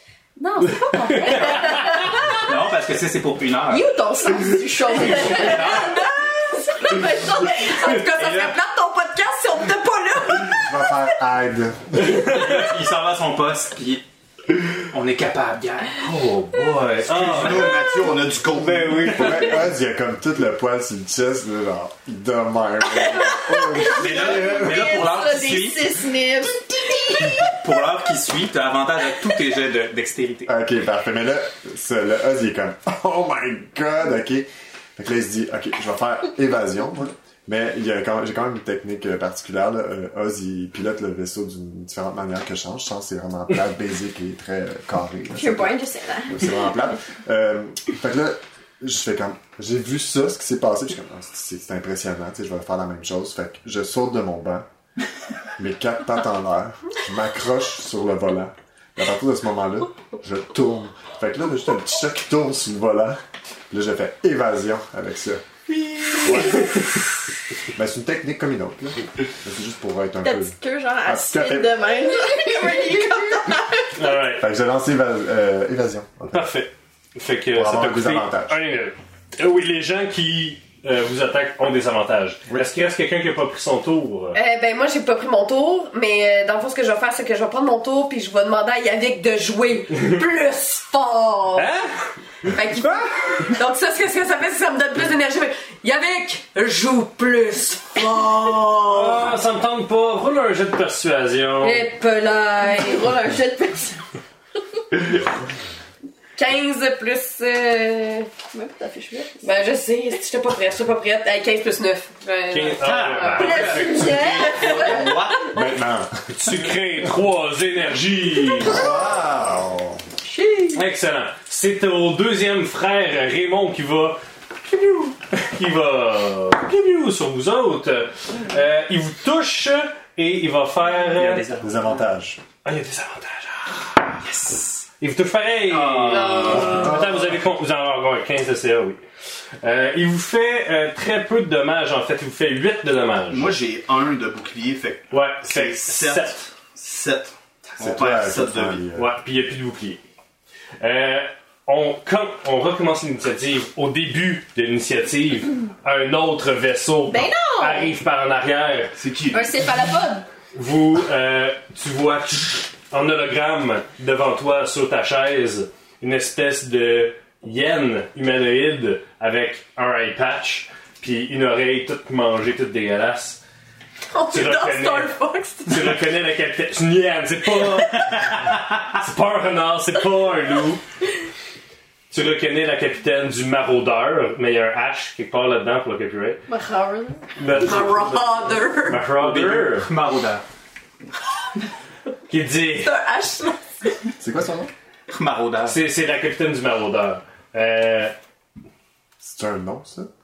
Non, c'est pas mon fait. Non, parce que ça, c'est pour une heure. Il est où ton sens du show? En tout cas, ça Et là- serait plat ton podcast si on n'était pas là. Je vais faire aide. Il s'en va à son poste, puis on est capable, gars. Oh boy! Ah, Mathieu, On a du contenu. Ben oui, pour être Oz, il a comme tout le poil sur le chest, là, genre, de même. Oh, Mais là, mais là, pour l'heure qui des suit, six nips. pour l'heure qui suit, t'as avantage à tous tes jets de dextérité. Ok, parfait. Mais là, ce- le Oz, il est comme Oh my god, ok. Fait que là, il se dit Ok, je vais faire évasion, moi. Mais il y a quand j'ai quand même une technique euh, particulière. Là. Euh, Oz, il pilote le vaisseau d'une différente manière que je change. Je pense que c'est vraiment plat, basic et très euh, carré. là. Je point, je sais hein, là. C'est vraiment plat. Euh, fait que là, je fais comme J'ai vu ça, ce qui s'est passé. Puis je suis comme Ah, C'est c'est impressionnant, tu sais, je vais faire la même chose. Fait que je saute de mon banc, mes quatre pattes en l'air, je m'accroche sur le volant. Et à partir de ce moment-là, je tourne. Fait que là, il y a juste un petit chat qui tourne sur le volant. Puis là, je fais évasion avec ça. Ouais. Ben, c'est une technique comme une autre. là. Mais C'est juste pour être un Ta peu. petite queue, genre, Ah, assise tout à fait. de même. Comme un hélicoptère. Alright, Fait que je lance éva- euh, évasion. en fait. parfait. Fait que Pour ça avoir t'a des coûté avantages. un et neuf. Euh, oui, les gens qui euh, vous attaquent ont des avantages. Est-ce qu'il reste quelqu'un qui n'a pas pris son tour? Euh, ben moi j'ai pas pris mon tour, mais euh, dans le fond ce que je vais faire c'est que je vais prendre mon tour puis je vais demander à Yannick de jouer plus fort. Hein? Fait qu'il- Donc ça ce que, ce que ça fait c'est que ça me donne plus d'énergie. mais Yannick joue plus fort. Ah, ça me tente pas. Roule un jet de persuasion. Et pelay. Roule un jet de personne. 15 plus. euh, Même pas ta fiche verte. Ben je sais, j'étais pas prête, j'étais pas prête. Euh, 15 plus 9. Euh, 15. Ah, Plus une nièce. Maintenant. tu crées trois énergies. Wow! Excellent. C'est au deuxième frère Raymond qui va. Qui va. Sur vous autres. Euh, il vous touche et il va faire. Il y a des Des avantages. Ah, il y a des avantages. Ah, yes! Il vous touche pareil! Ah. Attends, vous avez con- vous en avez encore 15 de CA, oui. Euh, il vous fait euh, très peu de dommages, en fait. Il vous fait 8 de dommages. Moi, j'ai un de bouclier, fait ouais, c'est c'est 7. 7. 7. On C'est toi, perd 7 de vie. Ouais, puis il n'y a plus de bouclier. Euh, on, com- on recommence l'initiative. Au début de l'initiative, un autre vaisseau Ben non! arrive par en arrière. C'est qui Un céphalopode. Vous, euh, tu vois en hologramme devant toi sur ta chaise une espèce de hyène humanoïde avec un eye patch puis une oreille toute mangée, toute dégueulasse. On Tu est dans reconnais. Star Ah, Fox. Tu reconnais le capitaine. C'est une hyène, c'est pas. C'est pas un renard, c'est pas un loup. Tu reconnais la capitaine du maraudeur, mais il y a un H quelque part là-dedans pour le copyright. Macaron. Notre Marauder. Euh, marauder Maraudeur. qui dit C'est un H là. C'est quoi son nom? Maraudeur. c'est, c'est la capitaine du maraudeur. Euh, C'est un nom, ça?